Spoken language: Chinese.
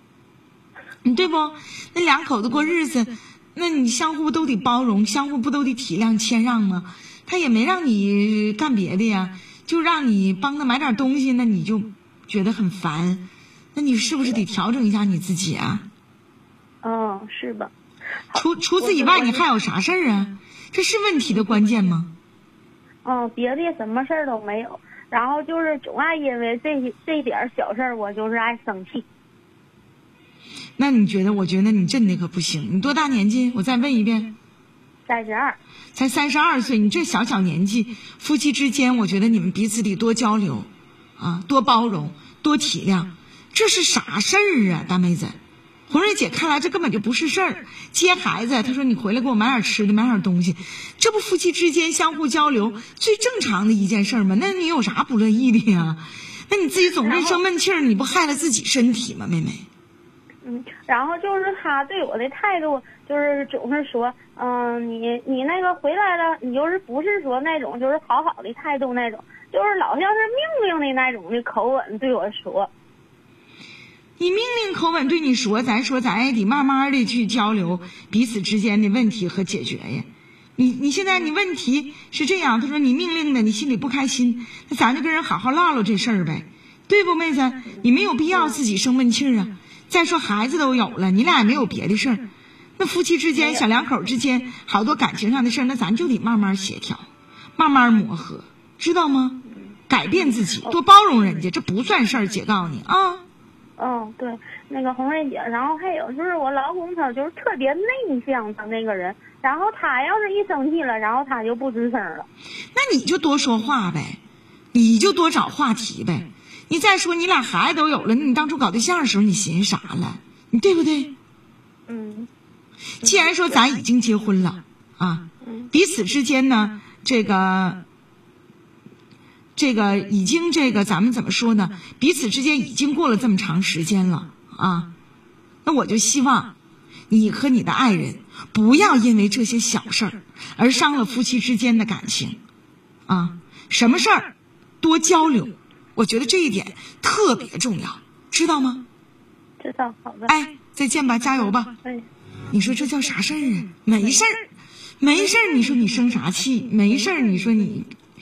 你对不？那两口子过日子，那你相互都得包容，相互不都得体谅谦让吗？他也没让你干别的呀，就让你帮他买点东西，那你就觉得很烦。那你是不是得调整一下你自己啊？嗯，是吧？除除此以外，你还有啥事儿啊？这是问题的关键吗？嗯，别的什么事儿都没有，然后就是总爱因为这这点儿小事儿，我就是爱生气。那你觉得？我觉得你真的可不行。你多大年纪？我再问一遍。三十二，才三十二岁，你这小小年纪，夫妻之间，我觉得你们彼此得多交流，啊，多包容，多体谅。这是啥事儿啊，大妹子？红瑞姐看来这根本就不是事儿。接孩子，她说你回来给我买点吃的，买点东西，这不夫妻之间相互交流最正常的一件事吗？那你有啥不乐意的呀？那你自己总这生闷气儿，你不害了自己身体吗，妹妹？嗯，然后就是他对我的态度，就是总是说，嗯，你你那个回来了，你就是不是说那种就是好好的态度那种，就是老像是命令的那种的口吻对我说。你命令口吻对你说，咱说咱也得慢慢的去交流彼此之间的问题和解决呀。你你现在你问题是这样，他说你命令的，你心里不开心，那咱就跟人好好唠唠这事儿呗，对不，妹子？你没有必要自己生闷气儿啊。再说孩子都有了，你俩也没有别的事儿，那夫妻之间、小两口之间好多感情上的事儿，那咱就得慢慢协调，慢慢磨合，知道吗？改变自己，多包容人家，这不算事儿，姐告诉你啊。嗯，对，那个红瑞姐，然后还有就是我老公他就是特别内向，他那个人，然后他要是一生气了，然后他就不吱声了。那你就多说话呗，你就多找话题呗。你再说你俩孩子都有了，那你当初搞对象的时候你寻思啥了？你对不对？嗯。既然说咱已经结婚了啊，彼此之间呢，这个。这个已经，这个咱们怎么说呢？彼此之间已经过了这么长时间了啊，那我就希望你和你的爱人不要因为这些小事儿而伤了夫妻之间的感情啊。什么事儿多交流，我觉得这一点特别重要，知道吗？知道，好的。哎，再见吧，加油吧。哎，你说这叫啥事儿啊？没事儿，没事儿。你说你生啥气？没事儿。你说你。